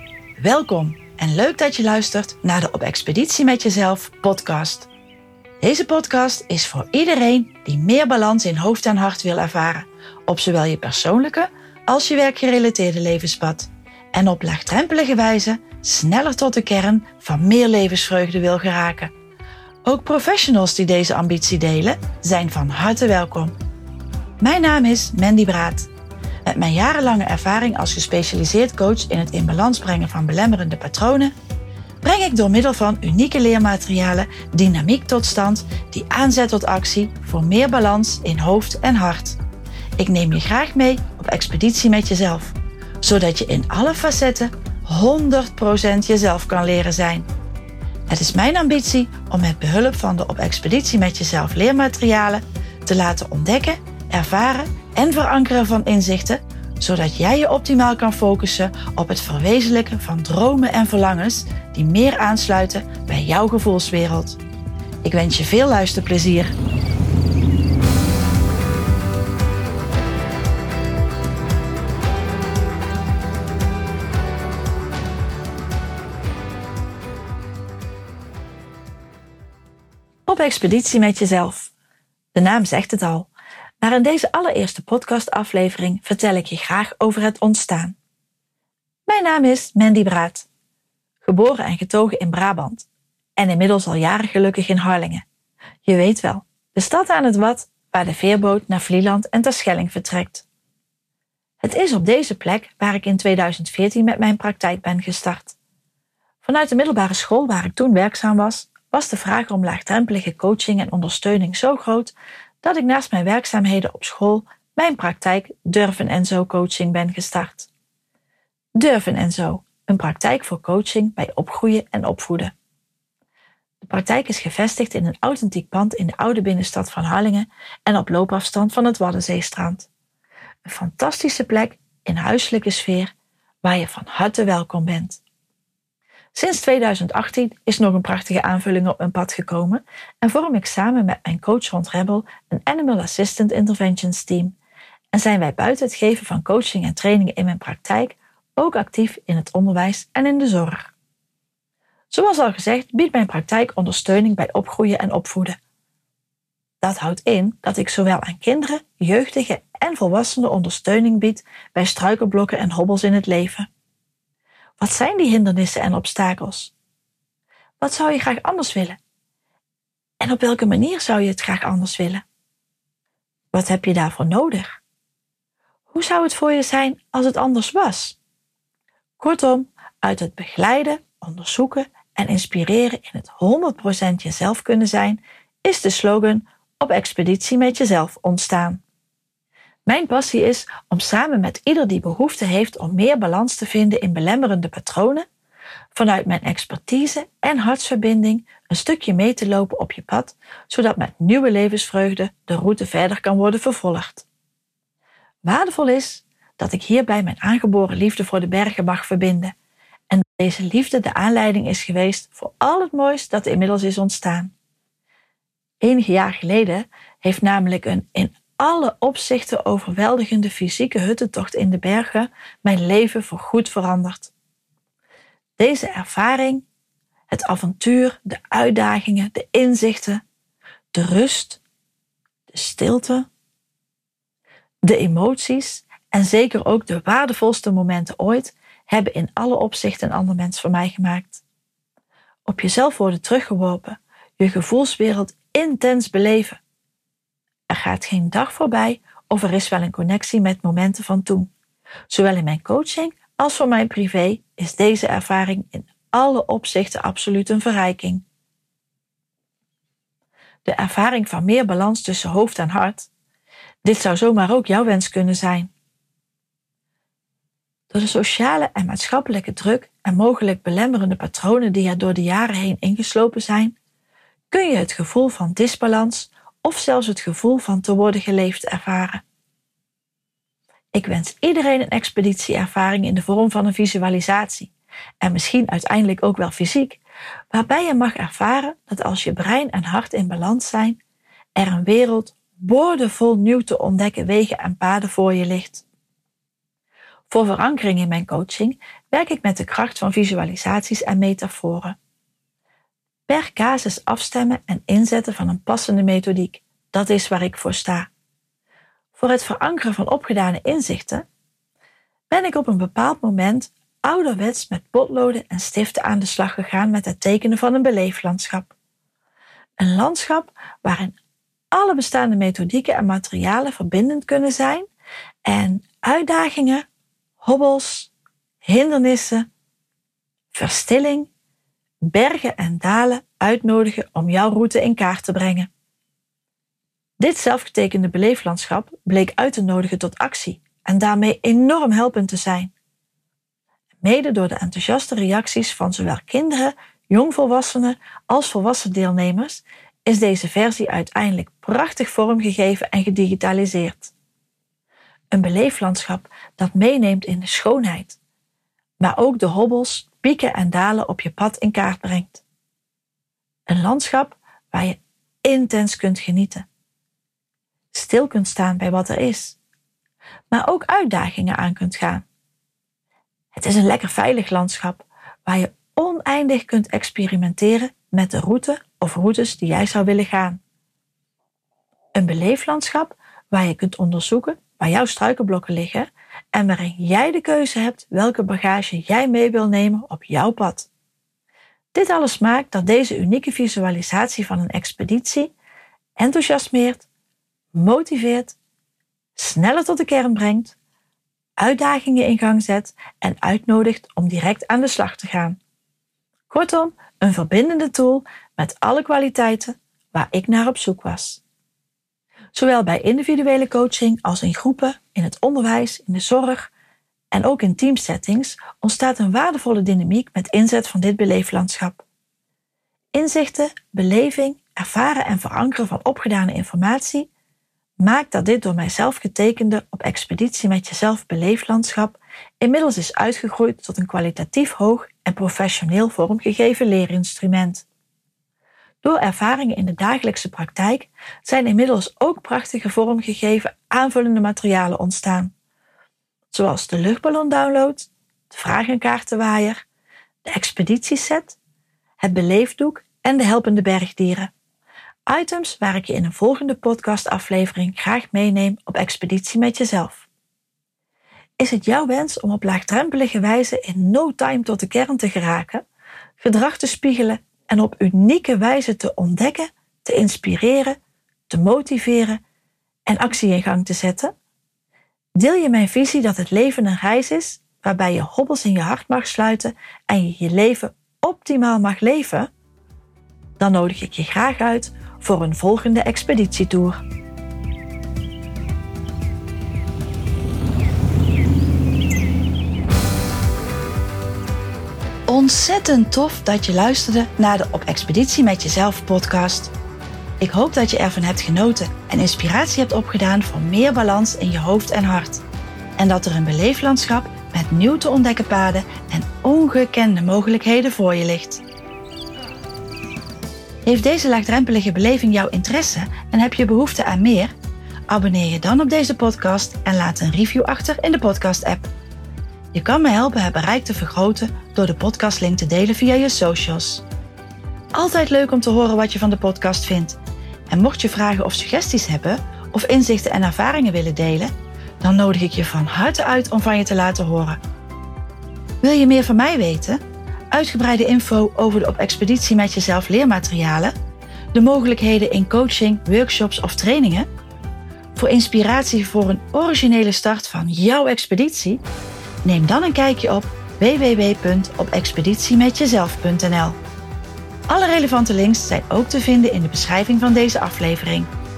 Welkom en leuk dat je luistert naar de Op Expeditie met Jezelf podcast. Deze podcast is voor iedereen die meer balans in hoofd en hart wil ervaren, op zowel je persoonlijke als je werkgerelateerde levenspad. En op laagdrempelige wijze sneller tot de kern van meer levensvreugde wil geraken. Ook professionals die deze ambitie delen, zijn van harte welkom. Mijn naam is Mandy Braat. Met mijn jarenlange ervaring als gespecialiseerd coach in het in balans brengen van belemmerende patronen, breng ik door middel van unieke leermaterialen dynamiek tot stand die aanzet tot actie voor meer balans in hoofd en hart. Ik neem je graag mee op expeditie met jezelf, zodat je in alle facetten 100% jezelf kan leren zijn. Het is mijn ambitie om met behulp van de op expeditie met jezelf leermaterialen te laten ontdekken, ervaren en verankeren van inzichten, zodat jij je optimaal kan focussen op het verwezenlijken van dromen en verlangens die meer aansluiten bij jouw gevoelswereld. Ik wens je veel luisterplezier. Op expeditie met jezelf. De naam zegt het al. Maar in deze allereerste podcastaflevering vertel ik je graag over het ontstaan. Mijn naam is Mandy Braat. Geboren en getogen in Brabant. En inmiddels al jaren gelukkig in Harlingen. Je weet wel, de stad aan het Wad waar de veerboot naar Vlieland en Terschelling vertrekt. Het is op deze plek waar ik in 2014 met mijn praktijk ben gestart. Vanuit de middelbare school waar ik toen werkzaam was, was de vraag om laagdrempelige coaching en ondersteuning zo groot dat ik naast mijn werkzaamheden op school mijn praktijk Durven en Zo coaching ben gestart. Durven en Zo, een praktijk voor coaching bij opgroeien en opvoeden. De praktijk is gevestigd in een authentiek pand in de oude binnenstad van Harlingen en op loopafstand van het Waddenzeestrand. Een fantastische plek in huiselijke sfeer waar je van harte welkom bent. Sinds 2018 is nog een prachtige aanvulling op mijn pad gekomen en vorm ik samen met mijn coach Rond Rebel een Animal Assistant Interventions team. En zijn wij buiten het geven van coaching en trainingen in mijn praktijk ook actief in het onderwijs en in de zorg. Zoals al gezegd biedt mijn praktijk ondersteuning bij opgroeien en opvoeden. Dat houdt in dat ik zowel aan kinderen, jeugdigen en volwassenen ondersteuning bied bij struikelblokken en hobbels in het leven. Wat zijn die hindernissen en obstakels? Wat zou je graag anders willen? En op welke manier zou je het graag anders willen? Wat heb je daarvoor nodig? Hoe zou het voor je zijn als het anders was? Kortom, uit het begeleiden, onderzoeken en inspireren in het 100% jezelf kunnen zijn, is de slogan op expeditie met jezelf ontstaan. Mijn passie is om samen met ieder die behoefte heeft om meer balans te vinden in belemmerende patronen, vanuit mijn expertise en hartsverbinding een stukje mee te lopen op je pad, zodat met nieuwe levensvreugde de route verder kan worden vervolgd. Waardevol is dat ik hierbij mijn aangeboren liefde voor de bergen mag verbinden en dat deze liefde de aanleiding is geweest voor al het moois dat inmiddels is ontstaan. Enige jaar geleden heeft namelijk een in alle opzichten overweldigende fysieke huttentocht in de bergen mijn leven voorgoed veranderd. Deze ervaring, het avontuur, de uitdagingen, de inzichten, de rust, de stilte, de emoties en zeker ook de waardevolste momenten ooit hebben in alle opzichten een ander mens voor mij gemaakt. Op jezelf worden teruggeworpen, je gevoelswereld intens beleven er gaat geen dag voorbij of er is wel een connectie met momenten van toen. Zowel in mijn coaching als voor mijn privé is deze ervaring in alle opzichten absoluut een verrijking. De ervaring van meer balans tussen hoofd en hart. Dit zou zomaar ook jouw wens kunnen zijn. Door de sociale en maatschappelijke druk en mogelijk belemmerende patronen die er door de jaren heen ingeslopen zijn, kun je het gevoel van disbalans of zelfs het gevoel van te worden geleefd ervaren. Ik wens iedereen een expeditieervaring in de vorm van een visualisatie en misschien uiteindelijk ook wel fysiek, waarbij je mag ervaren dat als je brein en hart in balans zijn, er een wereld boordevol nieuw te ontdekken wegen en paden voor je ligt. Voor verankering in mijn coaching werk ik met de kracht van visualisaties en metaforen. Per casus afstemmen en inzetten van een passende methodiek, dat is waar ik voor sta. Voor het verankeren van opgedane inzichten ben ik op een bepaald moment ouderwets met potloden en stiften aan de slag gegaan met het tekenen van een beleeflandschap. Een landschap waarin alle bestaande methodieken en materialen verbindend kunnen zijn en uitdagingen, hobbels, hindernissen, verstilling, bergen en dalen uitnodigen om jouw route in kaart te brengen. Dit zelfgetekende beleeflandschap bleek uit te nodigen tot actie en daarmee enorm helpend te zijn. Mede door de enthousiaste reacties van zowel kinderen, jongvolwassenen als volwassen deelnemers is deze versie uiteindelijk prachtig vormgegeven en gedigitaliseerd. Een beleeflandschap dat meeneemt in de schoonheid, maar ook de hobbels, pieken en dalen op je pad in kaart brengt. Een landschap waar je intens kunt genieten, stil kunt staan bij wat er is, maar ook uitdagingen aan kunt gaan. Het is een lekker veilig landschap waar je oneindig kunt experimenteren met de route of routes die jij zou willen gaan. Een beleeflandschap waar je kunt onderzoeken waar jouw struikenblokken liggen en waarin jij de keuze hebt welke bagage jij mee wil nemen op jouw pad. Dit alles maakt dat deze unieke visualisatie van een expeditie enthousiasmeert, motiveert, sneller tot de kern brengt, uitdagingen in gang zet en uitnodigt om direct aan de slag te gaan. Kortom, een verbindende tool met alle kwaliteiten waar ik naar op zoek was. Zowel bij individuele coaching als in groepen, in het onderwijs, in de zorg en ook in teamsettings ontstaat een waardevolle dynamiek met inzet van dit beleeflandschap. Inzichten, beleving, ervaren en verankeren van opgedane informatie maakt dat dit door mijzelf getekende op expeditie met jezelf beleeflandschap inmiddels is uitgegroeid tot een kwalitatief hoog en professioneel vormgegeven leerinstrument. Door ervaringen in de dagelijkse praktijk zijn inmiddels ook prachtige vormgegeven aanvullende materialen ontstaan, zoals de luchtballon-download, de vragenkaartenwaaier, de expeditieset, het beleefdoek en de helpende bergdieren. Items waar ik je in een volgende podcastaflevering graag meeneem op expeditie met jezelf. Is het jouw wens om op laagdrempelige wijze in no time tot de kern te geraken, gedrag te spiegelen en op unieke wijze te ontdekken, te inspireren, te motiveren en actie in gang te zetten? Deel je mijn visie dat het leven een reis is waarbij je hobbels in je hart mag sluiten en je je leven optimaal mag leven? Dan nodig ik je graag uit voor een volgende expeditietour. Ontzettend tof dat je luisterde naar de Op Expeditie met Jezelf podcast. Ik hoop dat je ervan hebt genoten en inspiratie hebt opgedaan voor meer balans in je hoofd en hart. En dat er een beleeflandschap met nieuw te ontdekken paden en ongekende mogelijkheden voor je ligt. Heeft deze laagdrempelige beleving jouw interesse en heb je behoefte aan meer? Abonneer je dan op deze podcast en laat een review achter in de podcast-app. Je kan me helpen het bereik te vergroten door de podcastlink te delen via je socials. Altijd leuk om te horen wat je van de podcast vindt. En mocht je vragen of suggesties hebben, of inzichten en ervaringen willen delen, dan nodig ik je van harte uit om van je te laten horen. Wil je meer van mij weten? Uitgebreide info over de op expeditie met jezelf leermaterialen, de mogelijkheden in coaching, workshops of trainingen? Voor inspiratie voor een originele start van jouw expeditie? Neem dan een kijkje op www.opexpeditiemetjezelf.nl. Alle relevante links zijn ook te vinden in de beschrijving van deze aflevering.